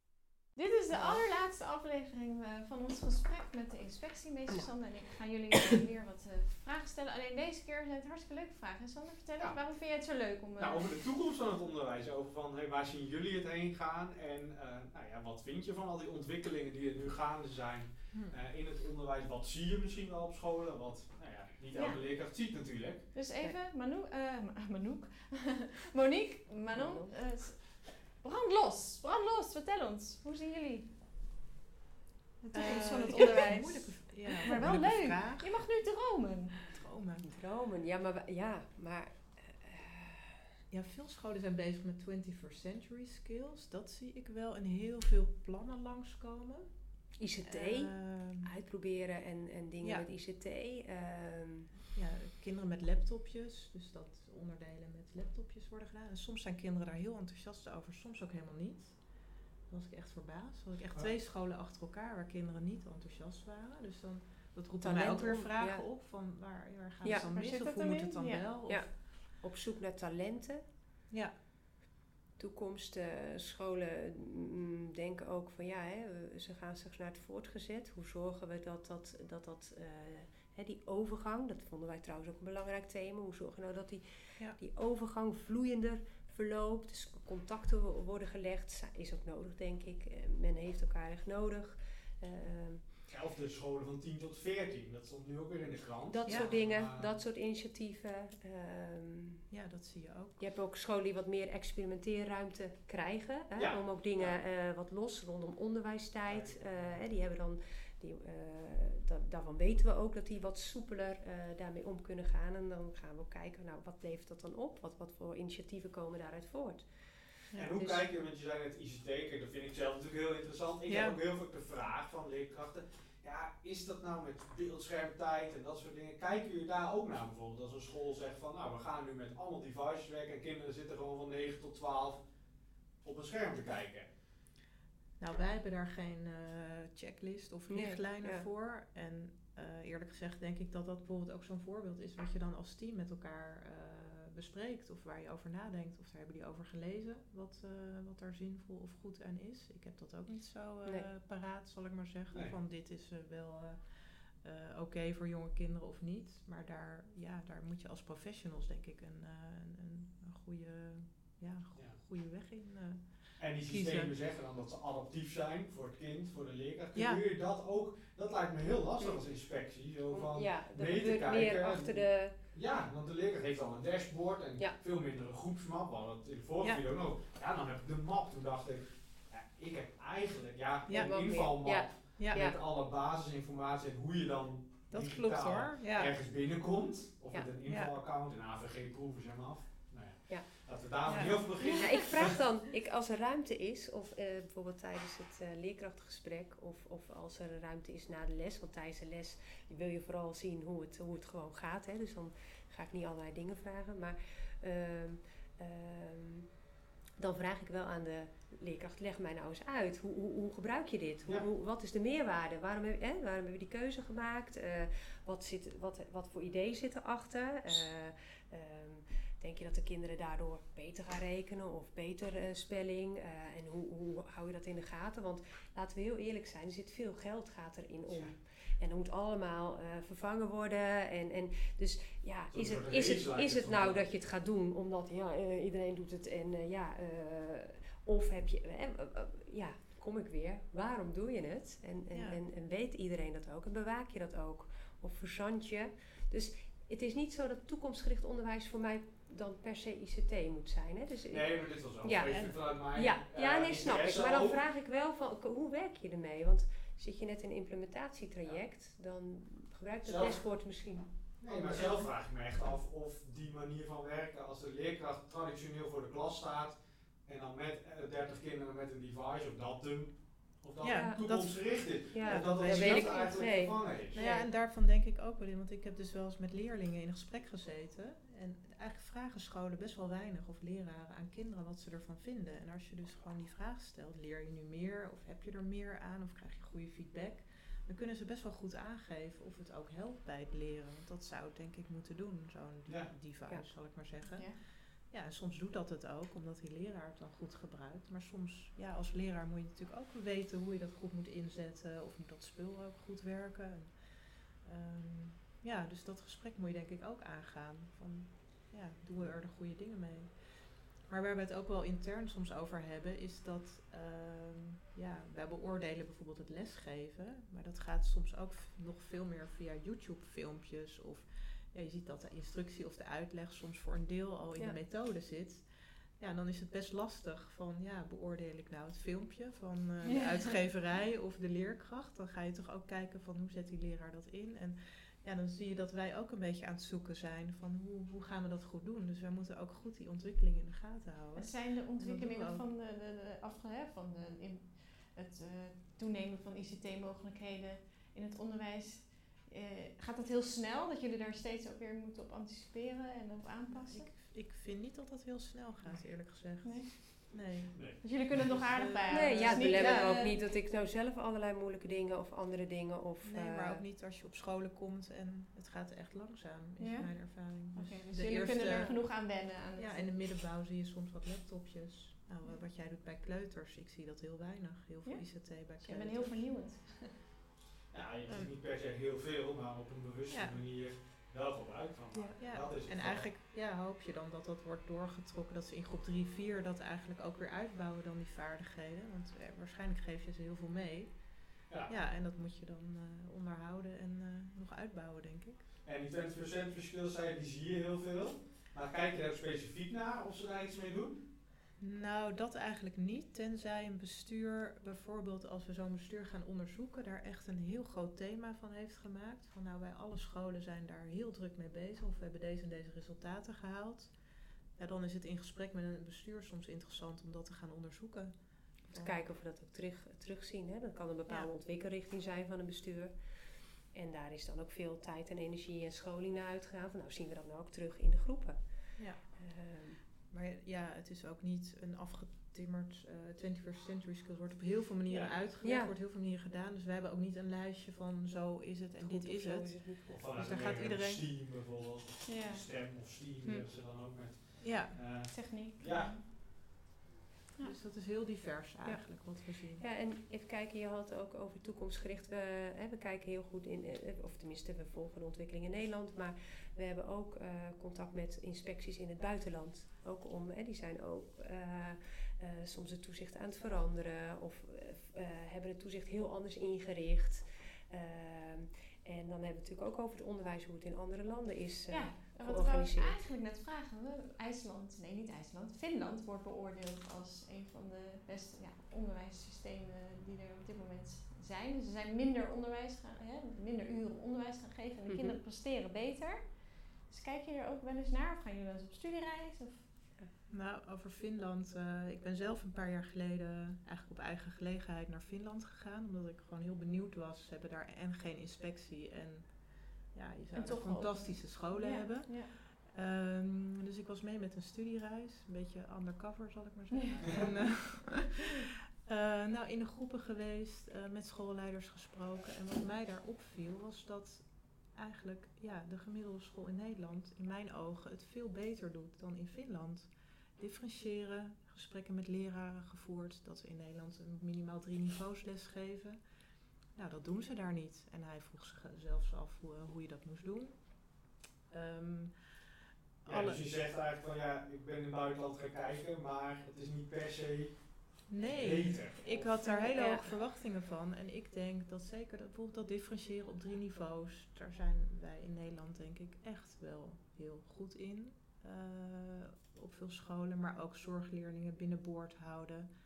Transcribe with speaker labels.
Speaker 1: Dit is de allerlaatste aflevering eh, van ons gesprek met de inspectiemeester Sander en ik gaan jullie weer wat eh, vragen stellen. Alleen deze keer zijn het hartstikke leuke vragen. En Sander, vertel eens,
Speaker 2: Ja.
Speaker 1: waarom vind jij het zo leuk om... eh,
Speaker 2: Nou, over de toekomst van het onderwijs. Over van hey, waar zien jullie het heen gaan? En nou ja, wat vind je van al die ontwikkelingen die er nu gaande zijn
Speaker 1: hm.
Speaker 2: eh, in het onderwijs? Wat zie je misschien wel op scholen? Wat nou ja, niet elke
Speaker 1: Ja.
Speaker 2: leerkracht ziet natuurlijk.
Speaker 1: Dus even, Manu, eh, Ma- Manouk, Monique, Manon, brand los, brand los, vertel ons. Hoe zien jullie de toekomst van het
Speaker 3: Eh,
Speaker 1: onderwijs?
Speaker 3: Moeilijke, ja,
Speaker 1: Maar wel
Speaker 3: moeilijke
Speaker 1: leuk.
Speaker 3: Vraag.
Speaker 1: Je mag nu dromen.
Speaker 3: Dromen.
Speaker 4: Dromen, ja, maar, ja, maar
Speaker 3: Ja, veel scholen zijn bezig met 21st century skills. Dat zie ik wel in heel veel plannen langskomen.
Speaker 4: ICT,
Speaker 3: Ehm,
Speaker 4: uitproberen en, en dingen
Speaker 3: ja.
Speaker 4: met ICT.
Speaker 3: Ja, kinderen met laptopjes. Dus dat onderdelen met laptopjes worden gedaan. En soms zijn kinderen daar heel enthousiast over, soms ook helemaal niet. Daar was ik echt verbaasd. Had ik echt twee scholen achter elkaar waar kinderen niet enthousiast waren. Dus dan, dat roept mij
Speaker 4: Talent
Speaker 3: ook weer vragen
Speaker 4: ja.
Speaker 3: op. Van waar, waar gaat
Speaker 4: Ja.
Speaker 3: het dan mis? Of hoe moet
Speaker 1: in?
Speaker 3: het dan
Speaker 1: Ja.
Speaker 3: wel? Of-
Speaker 4: op zoek naar talenten.
Speaker 3: ja.
Speaker 4: Toekomst, eh, scholen mm, denken ook van ja, hè, ze gaan straks naar het voortgezet. Hoe zorgen we dat dat, dat, dat eh, hè, die overgang, dat vonden wij trouwens ook een belangrijk thema. Hoe zorgen we nou dat die,
Speaker 3: Ja.
Speaker 4: die overgang vloeiender verloopt? Dus contacten wo- worden gelegd, is ook nodig denk ik. Eh, men heeft elkaar echt nodig. Ehm,
Speaker 2: Ja, of de scholen van 10 tot 14. Dat stond nu ook weer in de krant.
Speaker 4: Dat
Speaker 3: Ja.
Speaker 4: soort dingen, dat soort initiatieven. Ehm,
Speaker 3: ja, dat zie je ook.
Speaker 4: je hebt ook scholen die wat meer experimenteerruimte krijgen. Hè,
Speaker 2: Ja.
Speaker 4: Om ook dingen eh, wat los rondom onderwijstijd. eh, hè, die hebben dan, die, eh, da- daarvan weten we ook dat die wat soepeler eh, daarmee om kunnen gaan. En dan gaan we ook kijken, nou, wat levert dat dan op? Wat, wat voor initiatieven komen daaruit voort?
Speaker 3: Ja,
Speaker 2: en hoe
Speaker 4: dus-
Speaker 2: kijk je, want je zei net ICT, dat vind ik zelf natuurlijk heel interessant. Ik
Speaker 3: Ja.
Speaker 2: heb ook heel vaak de vraag van leerkrachten, ja, is dat nou met beeldschermtijd en dat soort dingen? Kijken jullie daar ook naar bijvoorbeeld als een school zegt van, nou we gaan nu met allemaal devices werken en kinderen zitten gewoon van 9 tot 12 op een scherm te kijken.
Speaker 3: Nou, wij hebben daar geen eh, checklist of
Speaker 4: Nee,
Speaker 3: richtlijnen
Speaker 4: ja.
Speaker 3: voor. En eh, eerlijk gezegd denk ik dat dat bijvoorbeeld ook zo'n voorbeeld is wat je dan als team met elkaar eh, bespreekt. Of waar je over nadenkt. Of daar hebben die over gelezen wat, eh, wat daar zinvol of goed aan is. Ik heb dat ook niet zo eh,
Speaker 4: Nee.
Speaker 3: paraat, zal ik maar zeggen.
Speaker 2: Nee.
Speaker 3: Van dit is wel eh, eh, oké voor jonge kinderen of niet. Maar daar, ja, daar moet je als professionals denk ik een, eh, een, een, goede, ja, go-
Speaker 2: Ja.
Speaker 3: goede weg in.
Speaker 2: En die
Speaker 3: Kiezen.
Speaker 2: systemen zeggen dan dat ze adaptief zijn voor het kind, voor de leerkracht. Kun
Speaker 3: Ja.
Speaker 2: je dat ook, dat lijkt me heel lastig als inspectie. Zo van,
Speaker 4: ja,
Speaker 2: mee te kijken
Speaker 4: meer
Speaker 2: en-
Speaker 4: achter de...
Speaker 2: Ja, want de leerkracht heeft al een dashboard en
Speaker 4: Ja.
Speaker 2: veel minder een groepsmap. Het in de vorige video ook nog. Ja, dan heb ik de map. Toen dacht ik, ja, ik heb eigenlijk ja, een invalmap met alle basisinformatie en hoe je dan
Speaker 3: dat klopt hoor.
Speaker 2: Ergens binnenkomt. Of met een invalaccount, een AVG-proeven zijn af. Laten we daar niet over beginnen.
Speaker 4: Ja, ik vraag dan, ik, als er ruimte is, of eh, bijvoorbeeld tijdens het eh, leerkrachtgesprek, of, of als er ruimte is na de les, want tijdens de les wil je vooral zien hoe het, hoe het gewoon gaat. Hè, dus dan ga ik niet allerlei dingen vragen. Maar ehm, ehm, dan vraag ik wel aan de leerkracht, leg mij nou eens uit, hoe, hoe, hoe gebruik je dit? Hoe,
Speaker 2: Ja.
Speaker 4: hoe- wat is de meerwaarde? Waarom, heb, hè, waarom hebben we die keuze gemaakt? Eh, wat, zit, wat, wat voor ideeën zitten achter? Eh, ehm, Denk je dat de kinderen daardoor beter gaan rekenen of beter eh, spelling? Eh, en hoe, hoe hou je dat in de gaten? Want laten we heel eerlijk zijn, er zit veel geld gaat erin om.
Speaker 2: Ja.
Speaker 4: En dat moet allemaal eh, vervangen worden. En, en dus ja, is het, is het, is
Speaker 2: het
Speaker 4: nou dat je het gaat doen omdat ja, eh, iedereen doet het en ja, eh, of heb je, ja, kom ik weer, waarom doe je het? En, en,
Speaker 3: Ja.
Speaker 4: en, en weet iedereen dat ook en bewaak je dat ook? Of verzand je? Dus het is niet zo dat toekomstgericht onderwijs voor mij dan per se ICT moet zijn. Hè? Dus,
Speaker 2: Nee, maar dit was ook
Speaker 4: Ja.
Speaker 2: even vanuit mijn
Speaker 4: ja, ja,
Speaker 2: eh,
Speaker 4: nee, snap ik. Maar dan vraag ik wel van, hoe werk je ermee? Want zit je net in een implementatietraject, dan gebruik je
Speaker 2: Zelf-
Speaker 4: dashboard misschien.
Speaker 2: Nee, maar zelf vraag ik me echt af of die manier van werken, als de leerkracht traditioneel voor de klas staat en dan met eh, 30 kinderen met een device, of dat doen, Of dat
Speaker 3: Ja,
Speaker 2: toekomstgericht is.
Speaker 4: Ja,
Speaker 2: of dat
Speaker 4: dat
Speaker 2: het
Speaker 4: weet ik niet.
Speaker 2: eigenlijk
Speaker 4: Nee.
Speaker 2: vervangen is.
Speaker 3: Nou ja, en daarvan denk ik ook wel in, want ik heb dus wel eens met leerlingen in een gesprek gezeten. En eigenlijk vragen scholen best wel weinig, of leraren, aan kinderen wat ze ervan vinden. En als je dus gewoon die vraag stelt, leer je nu meer, of heb je er meer aan, of krijg je goede feedback, dan kunnen ze best wel goed aangeven of het ook helpt bij het leren. Want dat zou het denk ik moeten doen, zo'n
Speaker 2: Ja.
Speaker 3: device,
Speaker 4: Ja.
Speaker 3: zal ik maar zeggen.
Speaker 1: Ja.
Speaker 3: Ja, soms doet dat het ook, omdat die leraar het dan goed gebruikt. Maar soms, ja, als leraar moet je natuurlijk ook weten hoe je dat goed moet inzetten. Of moet dat spul ook goed werken. En, ehm, ja, dus dat gesprek moet je denk ik ook aangaan. Van, ja, doen we er de goede dingen mee? Maar waar we het ook wel intern soms over hebben, is dat ehm, ja, wij beoordelen bijvoorbeeld het lesgeven. Maar dat gaat soms ook nog veel meer via YouTube-filmpjes of ja, je ziet dat de instructie of de uitleg soms voor een deel al in
Speaker 4: Ja.
Speaker 3: de methode zit. Ja, dan is het best lastig van, ja, beoordeel ik nou het filmpje van eh, de uitgeverij of de leerkracht? Dan ga je toch ook kijken van hoe zet die leraar dat in? En ja, dan zie je dat wij ook een beetje aan het zoeken zijn van hoe, hoe gaan we dat goed doen? Dus wij moeten ook goed die ontwikkeling in de gaten houden.
Speaker 1: Het zijn de ontwikkelingen van, de, de, de afge, hè, van de, in het eh, toenemen van ICT-mogelijkheden in het onderwijs. Eh, gaat dat heel snel, dat jullie daar steeds ook weer moeten op anticiperen en op aanpassen?
Speaker 3: Ik, ik vind niet dat dat heel snel gaat, eerlijk gezegd.
Speaker 1: Nee?
Speaker 3: Nee.
Speaker 1: Dus jullie kunnen het nog aardig bijhouden.
Speaker 4: Nee,
Speaker 1: Het
Speaker 4: ja, het belemmert
Speaker 1: eh,
Speaker 4: ook niet dat ik nou zelf allerlei moeilijke dingen of andere dingen of...
Speaker 3: Nee, maar
Speaker 4: eh,
Speaker 3: ook niet als je op scholen komt en het gaat echt langzaam, is
Speaker 1: Ja?
Speaker 3: mijn ervaring.
Speaker 1: Oké, dus
Speaker 3: de
Speaker 1: jullie kunnen er genoeg aan wennen. Aan
Speaker 3: Ja, in de middenbouw zie je soms wat laptopjes. Nou, wa- wat jij doet bij kleuters, ik zie dat heel weinig. Heel veel
Speaker 1: Ja?
Speaker 3: ICT bij kleuters.
Speaker 1: Dus jij bent heel vernieuwend.
Speaker 2: Ja, je ziet niet per se heel veel, maar op een bewuste
Speaker 3: Ja.
Speaker 2: manier wel gebruik van
Speaker 4: Ja.
Speaker 2: maken.
Speaker 3: Ja,
Speaker 2: Dat is het
Speaker 3: en eigenlijk ja, hoop je dan dat dat wordt doorgetrokken, dat ze in groep 3, 4 dat eigenlijk ook weer uitbouwen dan die vaardigheden. Want eh, waarschijnlijk geef je ze heel veel mee.
Speaker 2: Ja.
Speaker 3: Ja, en dat moet je dan eh, onderhouden en eh, nog uitbouwen, denk ik.
Speaker 2: En die 20% verschil, zei je, die zie je heel veel. Maar kijk je daar specifiek naar of ze daar iets mee doen?
Speaker 3: Nou, dat eigenlijk niet. Tenzij een bestuur, bijvoorbeeld als we zo'n bestuur gaan onderzoeken, daar echt een heel groot thema van heeft gemaakt. Van nou, wij alle scholen zijn daar heel druk mee bezig of we hebben deze en deze resultaten gehaald. Ja, dan is het in gesprek met een bestuur soms interessant om dat te gaan onderzoeken.
Speaker 4: Om te kijken of we dat ook terug, terugzien. Hè? Dat kan een bepaalde
Speaker 3: Ja.
Speaker 4: ontwikkelrichting zijn van een bestuur. En daar is dan ook veel tijd en energie en scholing naar uitgegaan. Van, nou zien we dat nou ook terug in de groepen.
Speaker 3: Ja.
Speaker 4: Ehm,
Speaker 3: Maar ja, het is ook niet een afgetimmerd eh 21st century skills. wordt op heel veel manieren
Speaker 2: Ja.
Speaker 3: uitgelegd,
Speaker 4: Ja.
Speaker 3: wordt heel veel manieren gedaan. Dus we hebben ook niet een lijstje van zo is het en
Speaker 4: goed
Speaker 3: dit
Speaker 4: of
Speaker 3: is het.
Speaker 4: niet goed.
Speaker 2: Of vanuit
Speaker 3: daar
Speaker 2: een
Speaker 3: gaat iedereen-
Speaker 2: Steam bijvoorbeeld.
Speaker 1: Ja.
Speaker 2: Stem of Steam
Speaker 1: Hm.
Speaker 2: hebben ze dan ook met.
Speaker 3: Ja,
Speaker 2: eh,
Speaker 1: Techniek.
Speaker 2: Ja.
Speaker 1: Ja.
Speaker 3: dus dat is heel divers eigenlijk wat we zien.
Speaker 4: Ja, en even kijken, je had het ook over toekomstgericht. We, hè, we kijken heel goed in, eh, of tenminste, we volgen de ontwikkeling in Nederland. Maar we hebben ook eh, contact met inspecties in het buitenland. Ook om, hè, die zijn ook eh, eh, soms het toezicht aan het veranderen. Of hebben het toezicht heel anders ingericht. Ehm, en dan hebben we het natuurlijk ook over het onderwijs, hoe het in andere landen is.
Speaker 1: Ja, en wat wou ik
Speaker 4: georganiseerd.
Speaker 1: eigenlijk net vragen. We- IJsland, nee niet IJsland, Finland wordt beoordeeld als een van de beste ja, onderwijssystemen die er op dit moment zijn. Dus ze zijn minder onderwijs gaan, hè, minder uren onderwijs gaan geven en de
Speaker 4: Mhm.
Speaker 1: kinderen presteren beter. Dus kijk je er ook wel eens naar of gaan jullie wel eens op studiereis? Of?
Speaker 3: Nou, over Finland. eh, ik ben zelf een paar jaar geleden eigenlijk op eigen gelegenheid naar Finland gegaan. Omdat ik gewoon heel benieuwd was. Ze hebben daar en geen inspectie en ja, je zou
Speaker 1: toch
Speaker 3: fantastische scholen
Speaker 1: Ja,
Speaker 3: hebben.
Speaker 1: Ja.
Speaker 3: Ehm, dus ik was mee met een studiereis, een beetje undercover zal ik maar zeggen. En, eh, eh, nou, in de groepen geweest, eh, met schoolleiders gesproken. En wat mij daar opviel was dat eigenlijk ja, de gemiddelde school in Nederland, in mijn ogen, het veel beter doet dan in Finland. Differentiëren, gesprekken met leraren gevoerd, dat ze in Nederland een minimaal drie niveaus lesgeven. Nou, dat doen ze daar niet. En hij vroeg zich zelfs af hoe, hoe je dat moest doen. Ehm,
Speaker 2: ja,
Speaker 3: alle-
Speaker 2: Dus je zegt eigenlijk van ja, ik ben in het buitenland gaan kijken, maar het is niet per se
Speaker 3: Nee,
Speaker 2: beter.
Speaker 3: ik had daar hele hoge verwachtingen van. En ik denk dat zeker dat, bijvoorbeeld dat differentiëren op drie niveaus, daar zijn wij in Nederland denk ik echt wel heel goed in. eh, op veel scholen, maar ook zorgleerlingen binnenboord houden.